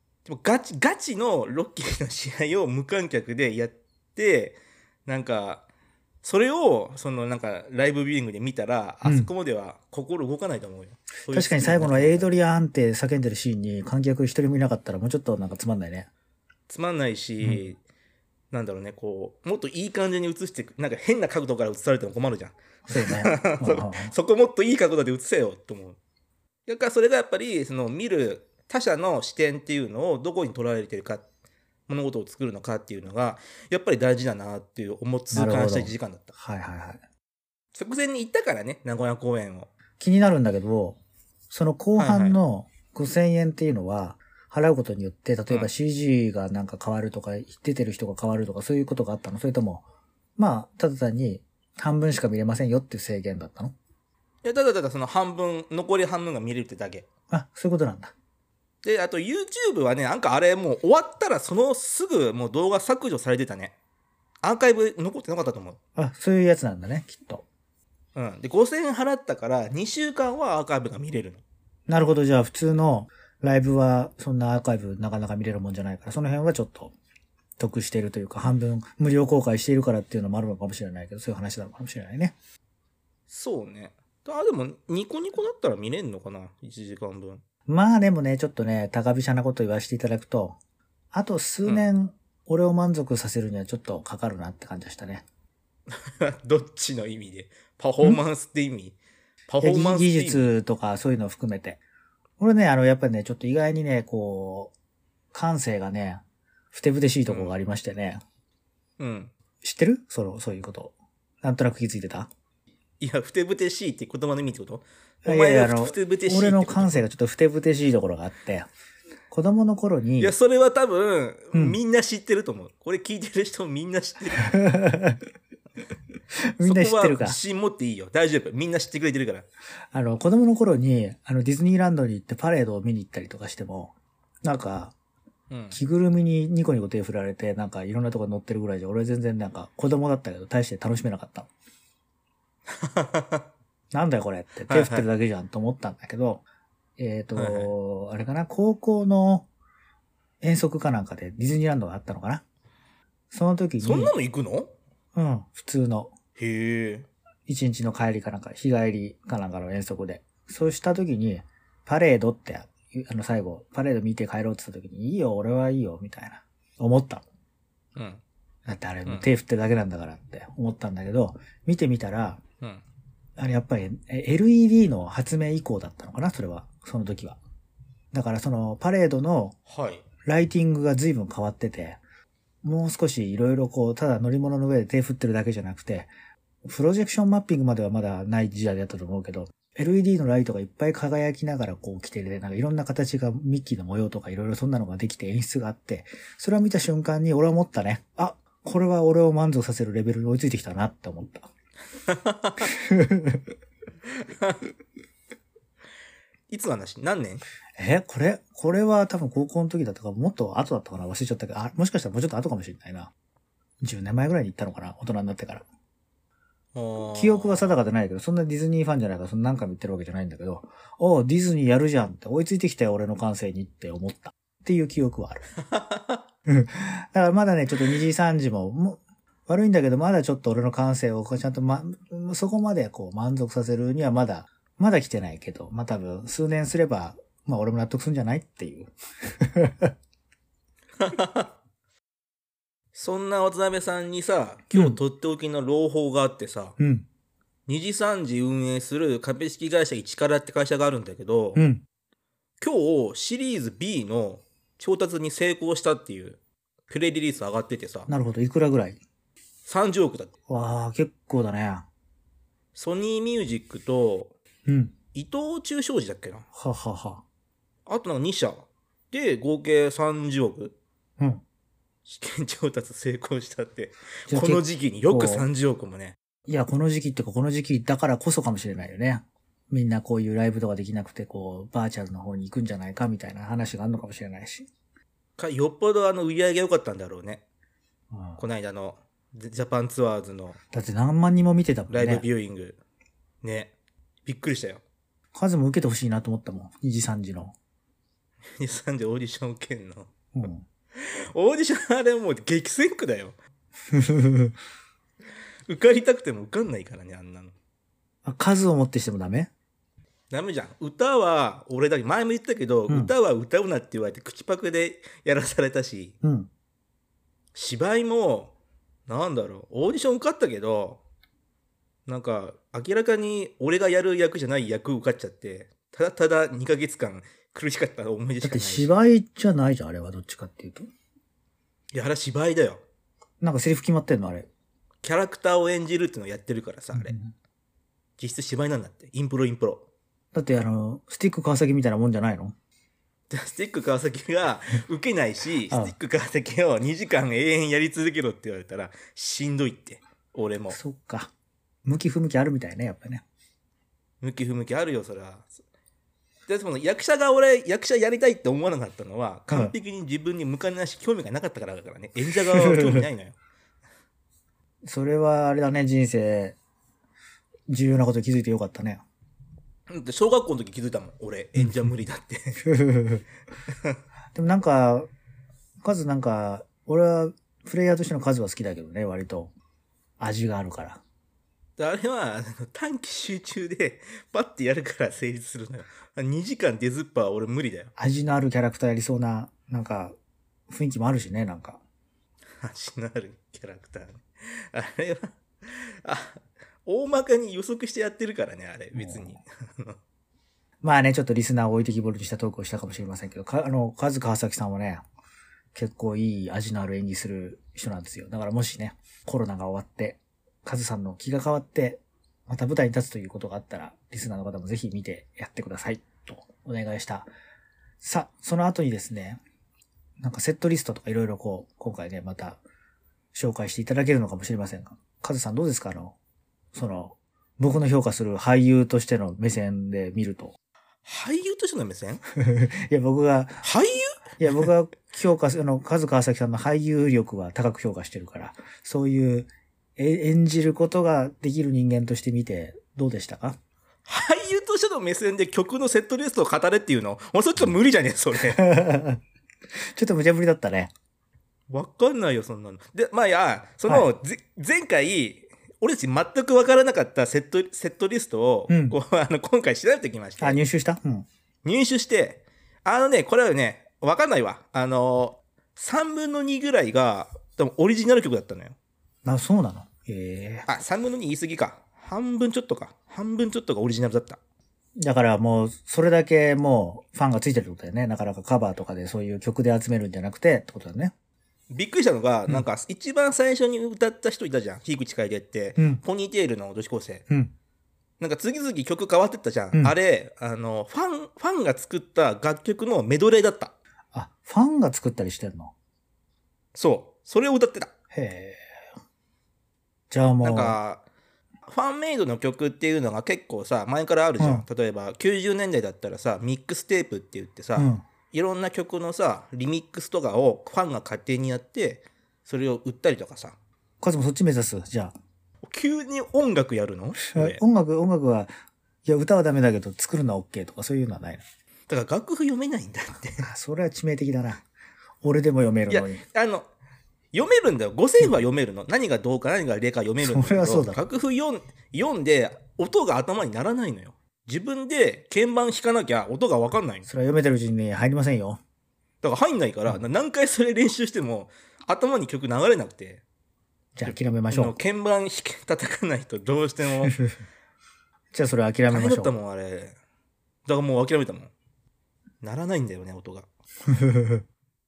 でもガチ、ガチのロッキーの試合を無観客でやって、なんか、それを、そのなんか、ライブビューイングで見たら、うんあそこまでは心動かないと思うよ。そういう確かに最後のエイドリアンって叫んでるシーンに観客一人もいなかったらもうちょっとなんかつまんないね。つまんないし、なんだろうね、こう、もっといい感じに映してく、なんか変な角度から映されても困るじゃん。そうね。 うんうんうん そこもっといい角度で映せよと思う。だからそれがやっぱりその見る他者の視点っていうのをどこに捉えてるか物事を作るのかっていうのがやっぱり大事だなっていう思う痛感した1時間だった。はいはいはい。直前に行ったからね名古屋公演を。気になるんだけど、その後半の5000円っていうのは、払うことによって、例えうばん CG がなんか変わるとか、出てる人が変わるとか、そういうことがあったのそれとも、まあ、ただ単に半分しか見れませんよっていう制限だったのいやただただその半分残り半分が見れるってだけ。あ、そういうことなんだ。であと YouTube はねなんかあれもう終わったらそのすぐもう動画削除されてたね。アーカイブ残ってなかったと思う。あ、そういうやつなんだね、きっと。うん、で5000円払ったから2週間はアーカイブが見れるの。なるほど、じゃあ普通のライブは、そんなアーカイブなかなか見れるもんじゃないから、その辺はちょっと得しているというか、半分無料公開しているからっていうのもあるのかもしれないけど、そういう話なのかもしれないね。そうね。あ、でも、ニコニコだったら見れんのかな ?1 時間分。 まあでもね、ちょっとね、高飛車なこと言わせていただくと、あと数年、俺を満足させるにはちょっとかかるなって感じでしたね。どっちの意味でパフォーマンスって意味パフォーマンスって技意味術とかそういうのを含めて。俺ね、あの、やっぱりね、ちょっと意外にね、こう、感性がね、ふてぶてしいところがありましてね。うん。知ってるその、そういうこと。なんとなく気づいてたいや、ふてぶてしいって言葉の意味ってことおいやい前やがあのふてぶてしいって俺ことの感性がちょっとふてぶてしいところがあって、子供の頃に、いや、それは多分、うんみんな知ってると思う。これ聞いてる人みんな知ってる。 みんな知ってるそこかは自。信持っていいよ。大丈夫。みんな知ってくれてるから。あの、子供の頃に、あの、ディズニーランドに行ってパレードを見に行ったりとかしても、なんか、うん。着ぐるみにニコニコ手振られて、なんかいろんなとこ乗ってるぐらいじゃ、俺全然なんか子供だったけど、大して楽しめなかった。なんだよこれって、手振ってるだけじゃんと思ったんだけど、えっ、と、はいあれかな、高校の遠足かなんかでディズニーランドがあったのかなその時 に、そんなの行くのうん、普通のへえ。一日の帰りかなんか、日帰りかなんかの遠足で。そうした時に、パレードって、あの最後、パレード見て帰ろうって言った時に、いいよ、俺はいいよ、みたいな、思った。うん。だってあれ、うん手振ってるだけなんだからって思ったんだけど、見てみたら、うん。あれやっぱりえ LED の発明以降だったのかな、それは。その時は。だからそのパレードのはい。ライティングが随分変わってて、もう少しいろいろこう、ただ乗り物の上で手振ってるだけじゃなくて、プロジェクションマッピングまではまだない時代だったと思うけど、LED のライトがいっぱい輝きながらこう来てるなんかいろんな形がミッキーの模様とかいろいろそんなのができて演出があって、それを見た瞬間に俺は思ったね。あ、これは俺を満足させるレベルに追いついてきたなって思った。いつの話何年え、これこれは多分高校の時だったか、もっと後だったかな忘れちゃったけど、あ、もしかしたらもうちょっと後かもしれないな。10年前ぐらいに行ったのかな大人になってから。記憶はさ定かでないけど、そんなディズニーファンじゃないから、そんな何回も言ってるわけじゃないんだけど、おうディズニーやるじゃんって、追いついてきたよ、俺の感性にって思った。っていう記憶はあ る。うんだからまだね、ちょっと2時3時も、もう悪いんだけど、まだちょっと俺の感性をこうちゃんとま、そこまでこう満足させるにはまだ、まだ来てないけど、まあ多分数年すれば、まあ俺も納得するんじゃないっていう。そんな渡辺さんにさ、今日とっておきの朗報があってさ、うん。 2時3時運営する株式会社一からって会社があるんだけど、うん。今日シリーズ B の調達に成功したっていう、プレリリース上がっててさ、なるほど。いくらぐらい30億だって。わあ、結構だね。ソニーミュージックと、うん。伊藤忠商事だっけなははは。あとなんか2社。で、合計30億。うん。試験調達成功したって。じゃあこの時期によく30億もね。いや、この時期っていうか、この時期だからこそかもしれないよね。みんなこういうライブとかできなくて、こう、バーチャルの方に行くんじゃないかみたいな話があるのかもしれないし。かよっぽどあの売り上げ良かったんだろうね。うんこの間のジジャパンツアーズのだって何万人も見てたもんライブね。ビューイング。ね。びっくりしたよ。 数も受けてほしいなと思ったもん。2時3時の。日産でオーディション受けんの。うん。オーディションあれもう激戦区だよ。受かりたくても受かんないからね、あんなの。 あ数をもってしてもダメダメじゃん。歌は、俺だけ、前も言ったけど、うん歌は歌うなって言われて口パクでやらされたし、うん。芝居も、なんだろう、オーディション受かったけど、なんか、明らかに俺がやる役じゃない役受かっちゃって、ただただ2ヶ月間苦しかった思い出しだっかなていし。芝居じゃないじゃん、あれは。どっちかっていうと。いや、あれは芝居だよ。なんかセリフ決まってんの、あれ。キャラクターを演じるってのをやってるからさ、あれ。うん実質芝居なんだって。インプロインプロ。 だってあの、スティック川崎みたいなもんじゃないのでスティック川崎 が受けないし、ステああィック川崎を2時間永遠やり続けろって言われたら、しんどいって。俺も。そっか。向き不向きあるみたいね、やっぱね。向き不向きあるよ、それは。で、その役者が俺、役者やりたいって思わなかったのは、完璧に自分に向かないし、興味がなかったからだからね。演者側は興味 ないのよ。それはあれだね、人生、重要なことに気づいてよかったね。 だって小学校の時気づいたもん、俺、演者無理だって。でもなんか、数なんか、俺はプレイヤーとしての数は好きだけどね、割と。味があるから。であれはあの短期集中でパッてやるから成立するのよ。2時間出ずっぱは俺無理だよ。味のあるキャラクターやりそうな、なんか、雰囲気もあるしね、なんか。足のあるキャラクターね。あれは、あ、大まかに予測してやってるからね、あれ、別に。まあね、ちょっとリスナーを置いてきぼりにしたトークをしたかもしれませんけど、かあの、カズ川崎さんはね、結構いい味のある演技する人なんですよ。だからもしね、コロナが終わって、カズさんの気が変わって、また舞台に立つということがあったら、リスナーの方もぜひ見てやってください、とお願いした。さ、その後にですね、なんかセットリストとかいろいろこう、今回ね、また紹介していただけるのかもしれませんが、カズさんどうですかあの、その、僕の評価する俳優としての目線で見ると。俳優としての目線いや、僕が、俳優いや、僕が評価す、あの、カズ川崎さんの俳優力は高く評価してるから、そういう、え演じることができる人間として見て、どうでしたか 俳優としての目線で曲のセットリストを語れっていうの俺それちょっと無理じゃねえ、それ。ちょっと無茶ぶりだったね。わかんないよ、そんなの。で、まあ、いや、そはの、ぜ前回、俺たち全くわからなかったセット、セットリストを、うんこうあの今回調べてきましたあ、。入手したうん。入手して、あのね、これはね、わかんないわ。あのー、3分の2ぐらいが、多分オリジナル曲だったのよ。あ、そうなのええあ、3分の2言い過ぎか。半分ちょっとか。半分ちょっとがオリジナルだった。だからもう、それだけもう、ファンがついてるってことだよね。なかなかカバーとかでそういう曲で集めるんじゃなくて、ってことだね。びっくりしたのが、なんか、一番最初に歌った人いたじゃん。樋口楓って、うんポニーテールの女子高生。うん。なんか次々曲変わってったじゃん。うんあれ、あの、ファン、ファンが作った楽曲のメドレーだった。あ、ファンが作ったりしてんのそう。それを歌ってた。へえ。じゃあもう、なんか、ファンメイドの曲っていうのが結構さ、前からあるじゃん。例えば、90年代だったらさ、ミックステープって言ってさ、うん。いろんな曲のさ、リミックスとかをファンが勝手にやって、それを売ったりとかさ。カズもそっち目指すじゃあ。急に音楽やるのえ俺音楽、音楽は、いや、歌はダメだけど、作るのは OK とか、そういうのはないの。だから楽譜読めないんだって。 あ、それは致命的だな。俺でも読めるいやのに。、あの、読めるんだよ。五線譜は読めるの。何がどうか何が例か読めるんだそけれど、はそうだ楽譜読ん読んで、音が頭にならないのよ。自分で鍵盤弾かなきゃ音が分かんないの。それは読めてるうちに入りませんよ。だから入んないから、な何回それ練習しても、頭に曲流れなくて、じゃあ諦めましあのょ鍵盤弾け叩かないとどうしても う。。じゃあそれは諦大め変まだしょったう。もん、あ れ。だからもう諦めたもん。ならないんだよね、音が。